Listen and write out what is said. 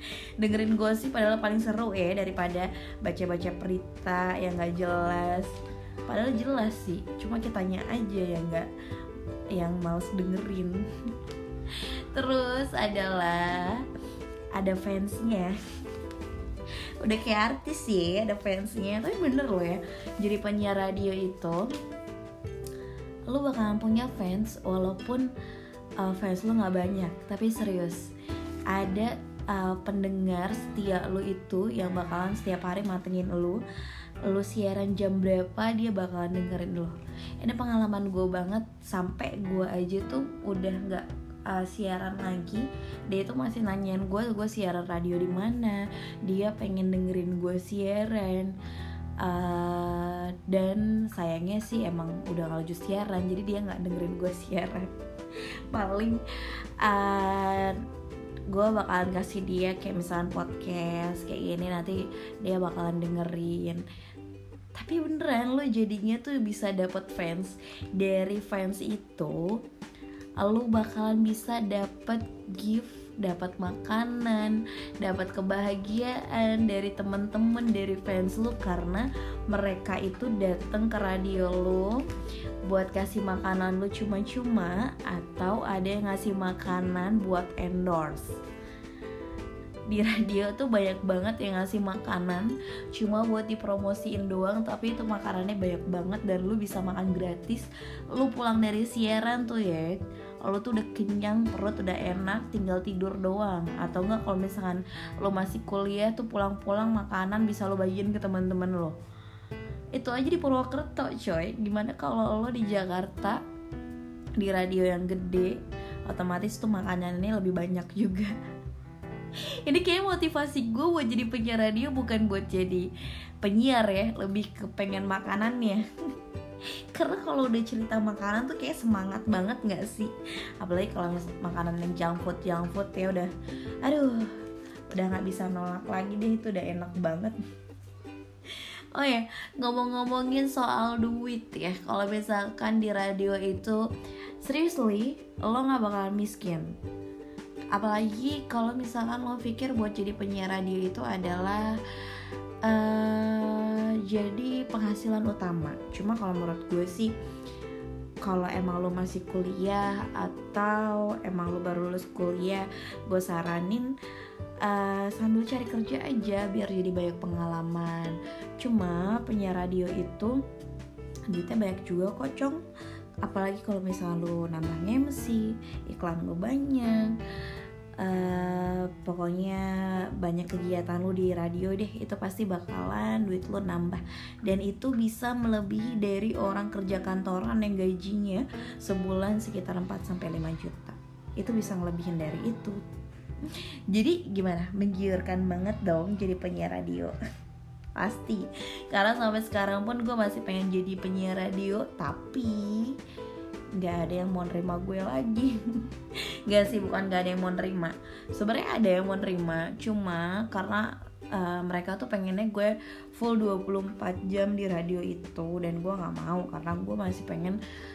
Dengerin gue sih padahal paling seru ya daripada baca-baca berita yang gak jelas. Padahal jelas sih cuma kitanya aja yang gak yang males dengerin. Terus adalah ada fansnya. Udah kayak artis sih ada fansnya. Tapi bener loh ya jadi penyiar radio itu lu bakalan punya fans walaupun uh, fans lu nggak banyak. Tapi serius ada uh, pendengar setia lu itu yang bakalan setiap hari matengin lu. Lu siaran jam berapa dia bakalan dengerin lu. Ini pengalaman gue banget sampai gue aja tuh udah nggak uh, siaran lagi dia itu masih nanyain gue gue siaran radio di mana? Dia pengen dengerin gue siaran. Uh, dan sayangnya sih emang udah lanjut siaran jadi dia nggak dengerin gue siaran. Paling uh, gue bakalan kasih dia kayak misalnya podcast kayak gini nanti dia bakalan dengerin. Tapi beneran lo jadinya tuh bisa dapet fans. Dari fans itu lu bakalan bisa dapat gift dapat makanan, dapat kebahagiaan dari temen-temen dari fans lu karena mereka itu datang ke radio lu buat kasih makanan lu cuma-cuma atau ada yang ngasih makanan buat endorse di radio tuh banyak banget yang ngasih makanan. Cuma buat dipromosiin doang tapi itu makanannya banyak banget dan lu bisa makan gratis. Lu pulang dari siaran tuh ya lo tuh udah kenyang perut udah enak tinggal tidur doang. Atau enggak kalau misalkan lo masih kuliah tuh pulang-pulang makanan bisa lo bagiin ke teman-teman lo itu aja di Purwokerto coy. Gimana kalau lo di Jakarta di radio yang gede otomatis tuh makanannya lebih banyak juga ini kayak motivasi gue buat jadi penyiar radio bukan buat jadi penyiar ya lebih ke pengen makanannya karena kalau udah cerita makanan tuh kayak semangat banget nggak sih? Apalagi kalau makanan yang junk food junk food ya udah. Aduh udah nggak bisa nolak lagi deh itu udah enak banget. Oh ya, ngomong-ngomongin soal duit ya, kalau misalkan di radio itu, seriously, lo nggak bakalan miskin. Apalagi kalau misalkan lo pikir buat jadi penyiar radio itu adalah uh, jadi penghasilan utama. Cuma kalau menurut gue sih kalau emang lo masih kuliah atau emang lo baru lulus kuliah gue saranin uh, sambil cari kerja aja biar jadi banyak pengalaman. Cuma penyiar radio itu duitnya banyak juga kok cong. Apalagi kalau misalnya lo nambah MC iklan lo banyak uh, pokoknya banyak kegiatan lu di radio deh itu pasti bakalan duit lu nambah. Dan itu bisa melebihi dari orang kerja kantoran yang gajinya sebulan sekitar 4 sampai 5 juta. Itu bisa ngelebihin dari itu. Jadi gimana? Menggiurkan banget dong jadi penyiar radio. Pasti. Karena sampai sekarang pun gue masih pengen jadi penyiar radio tapi nggak ada yang mau nerima gue lagi. Nggak sih bukan nggak ada yang mau nerima. Sebenarnya ada yang mau nerima cuma karena uh, mereka tuh pengennya gue full 24 jam di radio itu dan gue nggak mau karena gue masih pengen